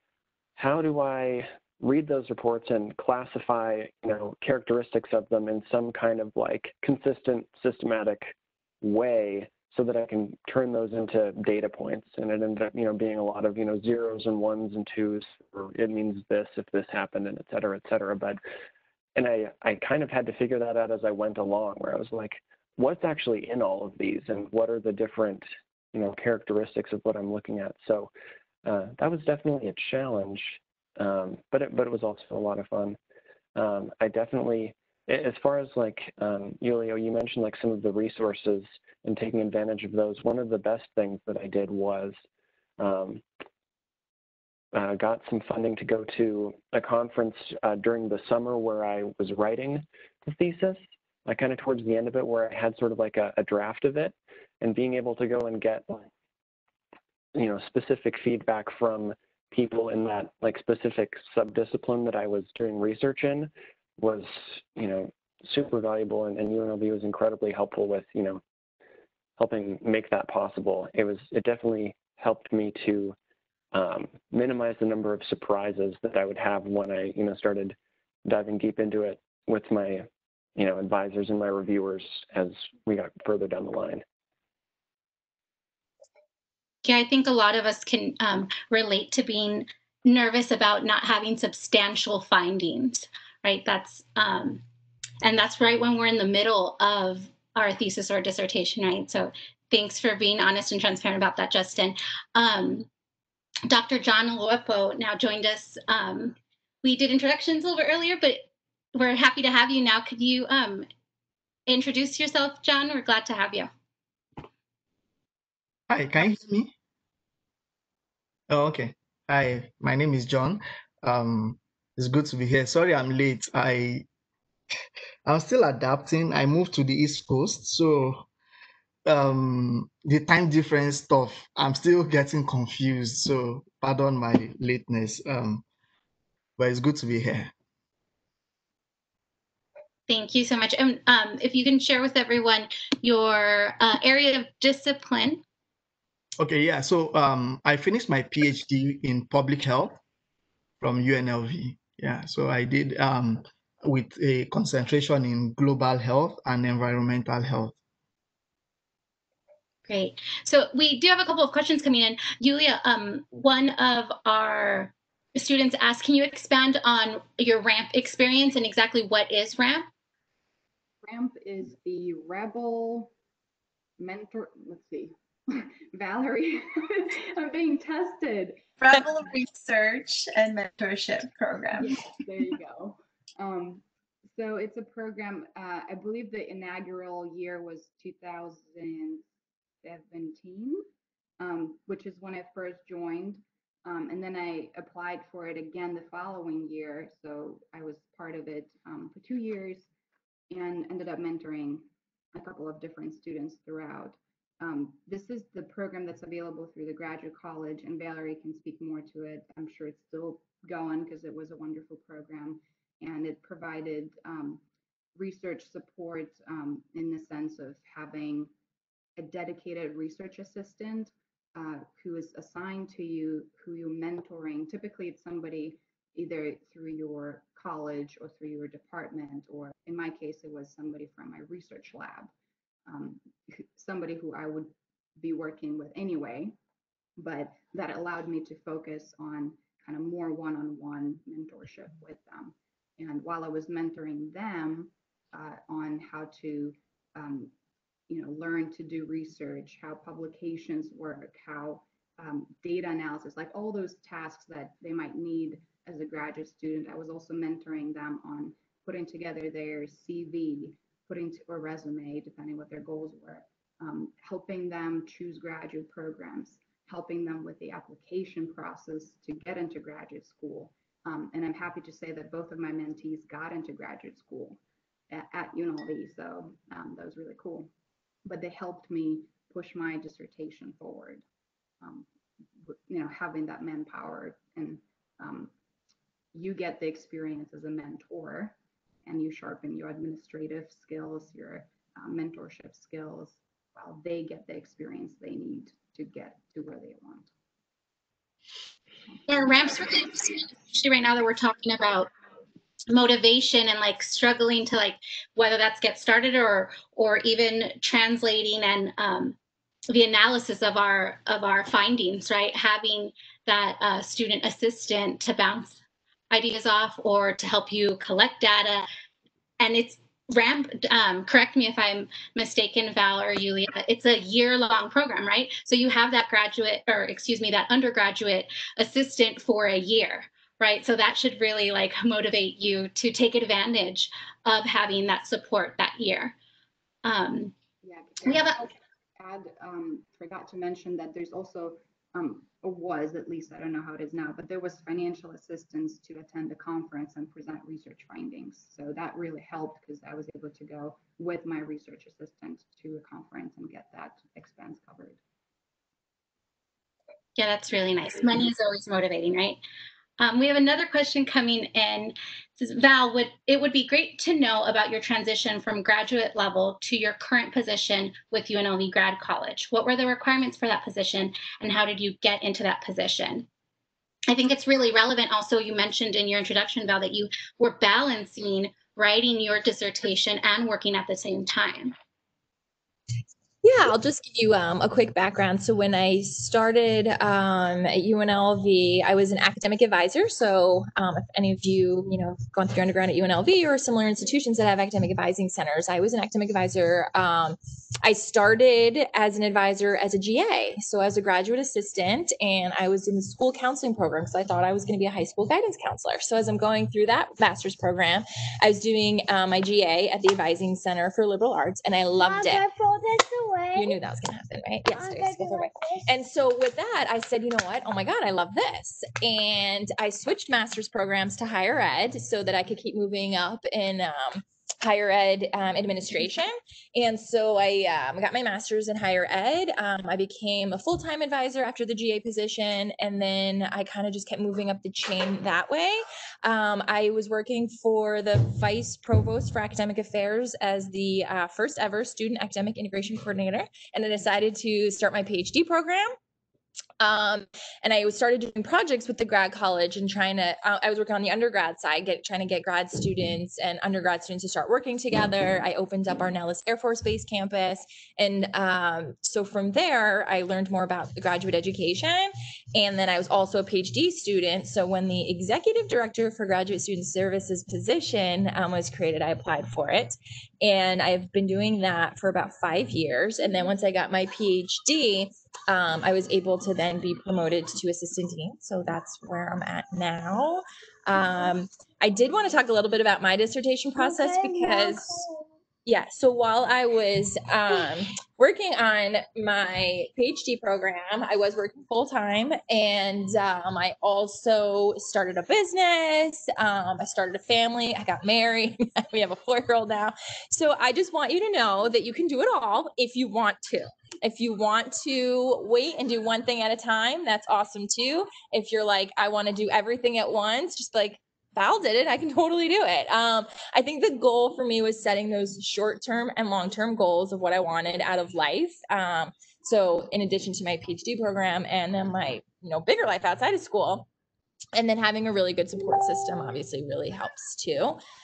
how do I read those reports and classify you know characteristics of them in some kind of like consistent, systematic way so that I can turn those into data points. And it ended up, you know, being a lot of, you know, zeros and ones and twos, or it means this if this happened, and et cetera, et cetera. But, and I, I kind of had to figure that out as I went along, where I was like, what's actually in all of these, and what are the different, you know, characteristics of what I'm looking at. So uh, that was definitely a challenge, um, but it, but it was also a lot of fun. Um, I definitely as far as like um, Julio, you mentioned like some of the resources and taking advantage of those. One of the best things that I did was um, uh, got some funding to go to a conference uh, during the summer where I was writing the thesis. uh, kind of towards the end of it where I had sort of like a, a draft of it and being able to go and get, you know, specific feedback from people in that like specific subdiscipline that I was doing research in was, you know, super valuable and, and UNLV was incredibly helpful with, you know, helping make that possible. It was, it definitely helped me to um, minimize the number of surprises that I would have when I, you know, started diving deep into it with my, you know, advisors and my reviewers as we got further down the line. Yeah, I think a lot of us can um, relate to being nervous about not having substantial findings, right? That's um, and that's right when we're in the middle of our thesis or dissertation, right? So thanks for being honest and transparent about that, Justin. Um, Dr. John Luepo now joined us. Um, we did introductions a little bit earlier, but we're happy to have you now. Could you um, introduce yourself, John? We're glad to have you. Hi, can you hear me? Oh, okay. Hi, my name is John. Um, it's good to be here. Sorry, I'm late. I I'm still adapting. I moved to the East Coast, so um the time difference stuff, I'm still getting confused. So pardon my lateness. Um, but it's good to be here. Thank you so much. And um, if you can share with everyone your uh, area of discipline. Okay, yeah. So um, I finished my PhD in public health from UNLV. Yeah, so I did um, with a concentration in global health and environmental health. Great. So we do have a couple of questions coming in. Yulia, um, one of our students asked, can you expand on your RAMP experience and exactly what is RAMP? RAMP is the Rebel Mentor, let's see, Valerie, I'm being tested. Rebel Research and Mentorship Program. Yes, there you go. Um, so it's a program, uh, I believe the inaugural year was 2017, um, which is when I first joined. Um, and then I applied for it again the following year. So I was part of it um, for two years and ended up mentoring a couple of different students throughout. Um, this is the program that's available through the graduate college, and Valerie can speak more to it. I'm sure it's still going because it was a wonderful program and it provided um, research support um, in the sense of having a dedicated research assistant uh, who is assigned to you, who you're mentoring. Typically, it's somebody either through your college or through your department, or in my case, it was somebody from my research lab, um, somebody who I would be working with anyway, but that allowed me to focus on kind of more one-on-one mentorship with them. And while I was mentoring them uh, on how to, um, you know, learn to do research, how publications work, how um, data analysis, like all those tasks that they might need as a graduate student, I was also mentoring them on putting together their CV, putting to, a resume, depending what their goals were, um, helping them choose graduate programs, helping them with the application process to get into graduate school, um, and I'm happy to say that both of my mentees got into graduate school at, at UNLV. So um, that was really cool. But they helped me push my dissertation forward. Um, you know, having that manpower and um, you get the experience as a mentor and you sharpen your administrative skills, your uh, mentorship skills, while they get the experience they need to get to where they want. Yeah, RAMP's really especially right now that we're talking about motivation and like struggling to like whether that's get started or or even translating and um, the analysis of our of our findings right having that uh, student assistant to bounce ideas off or to help you collect data. And it's RAMP um, correct me if i'm mistaken val or julia it's a year long program right? So you have that graduate or excuse me that undergraduate assistant for a year right? So that should really like motivate you to take advantage of having that support that year. Um, yeah we have a add um, forgot to mention that there's also um, or was at least, I don't know how it is now, but there was financial assistance to attend the conference and present research findings. So that really helped because I was able to go with my research assistant to a conference and get that expense covered. Yeah, that's really nice. Money is always motivating, right? Um, we have another question coming in. It says, Val, would it would be great to know about your transition from graduate level to your current position with UNLV Grad College. What were the requirements for that position, and how did you get into that position? I think it's really relevant. Also, you mentioned in your introduction, Val, that you were balancing writing your dissertation and working at the same time. Yeah, I'll just give you um, a quick background. So when I started um, at UNLV, I was an academic advisor. So um, if any of you, you know, gone through your undergrad at UNLV or similar institutions that have academic advising centers, I was an academic advisor. Um, I started as an advisor as a GA, so as a graduate assistant, and I was in the school counseling program because I thought I was going to be a high school guidance counselor. So as I'm going through that master's program, I was doing uh, my GA at the Advising Center for Liberal Arts, and I loved it. You knew that was going to happen, right? Yes, Grace, go for it. And so with that, I said, you know what? Oh my God, I love this. And I switched master's programs to higher ed so that I could keep moving up in um, higher ed um, administration. And so I um, got my master's in higher ed. Um, I became a full time advisor after the GA position. And then I kind of just kept moving up the chain that way. Um, I was working for the vice provost for academic affairs as the uh, first ever student academic integration coordinator. And I decided to start my PhD program. Um, and I started doing projects with the grad college and trying to, uh, I was working on the undergrad side, get, trying to get grad students and undergrad students to start working together. I opened up our Nellis Air Force Base campus. And um, so from there, I learned more about the graduate education. And then I was also a PhD student. So when the executive director for graduate student services position um, was created, I applied for it. And I've been doing that for about five years. And then once I got my PhD, um, I was able to then be promoted to assistant dean. So that's where I'm at now. Um, I did want to talk a little bit about my dissertation process because, yeah, so while I was um, working on my PhD program, I was working full time and um, I also started a business. Um, I started a family. I got married. we have a four year old now. So I just want you to know that you can do it all if you want to. If you want to wait and do one thing at a time, that's awesome too. If you're like, I want to do everything at once, just like, Val did it. I can totally do it. Um, I think the goal for me was setting those short term and long term goals of what I wanted out of life. Um, so, in addition to my PhD program and then my you know bigger life outside of school, and then having a really good support system obviously really helps too.